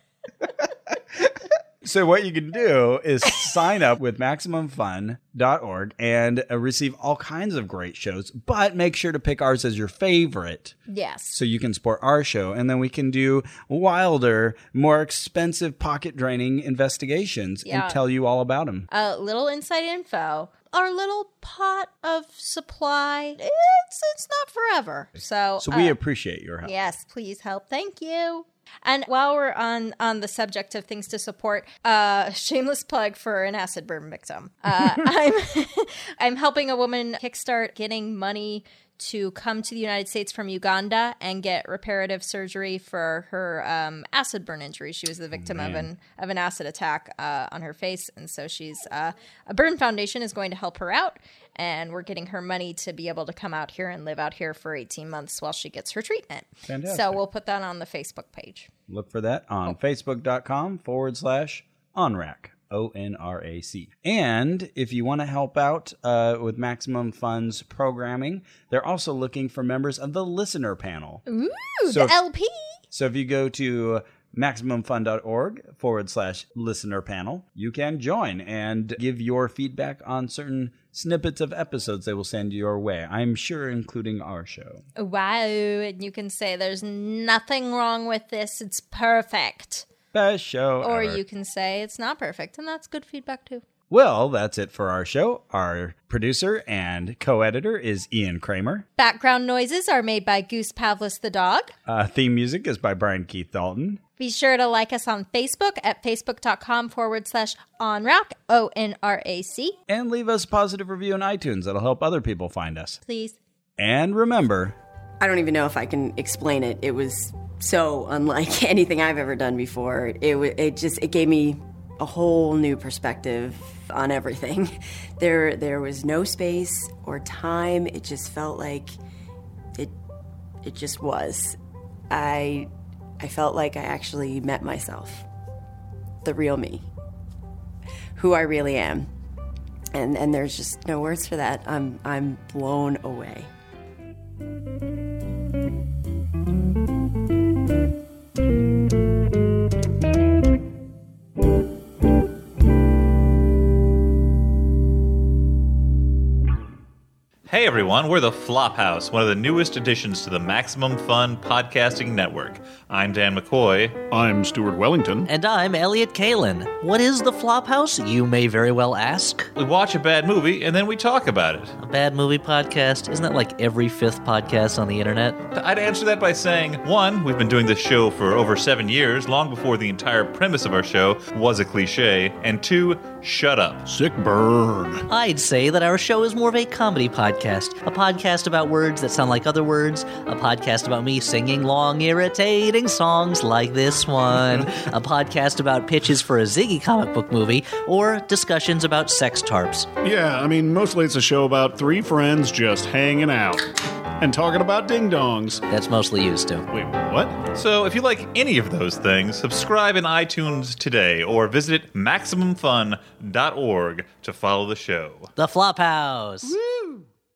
So what you can do is sign up with MaximumFun.org and uh, receive all kinds of great shows, but make sure to pick ours as your favorite. yes. so you can support our show and then we can do wilder more expensive pocket draining investigations Yeah. and tell you all about them A little inside info. Our little pot of supply. It's it's not forever. So so we uh, appreciate your help Yes, please help. Thank you. And while we're on on the subject of things to support, uh, shameless plug for an acid burn victim. Uh, I'm I'm helping a woman kickstart getting money to come to the United States from Uganda and get reparative surgery for her um, acid burn injury. She was the victim of an of an acid attack uh, on her face, and so she's uh, a burn foundation is going to help her out, and we're getting her money to be able to come out here and live out here for eighteen months while she gets her treatment. So Fantastic. we'll put that on the Facebook page. look for that Oh. on facebook.com forward slash onrac o-n-r-a-c and if you want to help out uh, with maximum funds programming they're also looking for members of the listener panel Ooh, So- the LP. So if you go to MaximumFun.org forward slash listener panel, you can join and give your feedback on certain snippets of episodes they will send your way. I'm sure including our show. Wow, and you can say there's nothing wrong with this. It's perfect. Best show. Or ever. you can say it's not perfect, and that's good feedback too. Well, that's it for our show. Our producer and co editor is Ian Kramer. Background noises are made by Goose Pavlis the dog. Uh, theme music is by Brian Keith Dalton. Be sure to like us on Facebook at facebook.com forward slash onrac, O N R A C. And leave us a positive review on iTunes. That'll help other people find us. Please. And remember, I don't even know if I can explain it. It was so unlike anything I've ever done before. It wa- it just it gave me a whole new perspective on everything. There there was no space or time. It just felt like it it just was. I I felt like I actually met myself. The real me. Who I really am. And and there's just no words for that. I'm I'm blown away. Hey everyone, we're the Flophouse, one of the newest additions to the Maximum Fun Podcasting Network. I'm Dan McCoy. I'm Stuart Wellington. And I'm Elliot Kalin. What is the Flophouse, you may very well ask? We watch a bad movie and then we talk about it. A bad movie podcast? Isn't that like every fifth podcast on the internet? I'd answer that by saying one, we've been doing this show for over seven years, long before the entire premise of our show was a cliche, and two, shut up. Sick burn. I'd say that our show is more of a comedy podcast, a podcast about words that sound like other words, a podcast about me singing long, irritating songs like this one, a podcast about pitches for a Ziggy comic book movie, or discussions about sex tarps. Yeah, I mean, mostly it's a show about three friends just hanging out and talking about ding dongs. That's mostly used to. Wait, what? So if you like any of those things, subscribe in iTunes today or visit MaximumFun.org to follow the show. The Flophouse.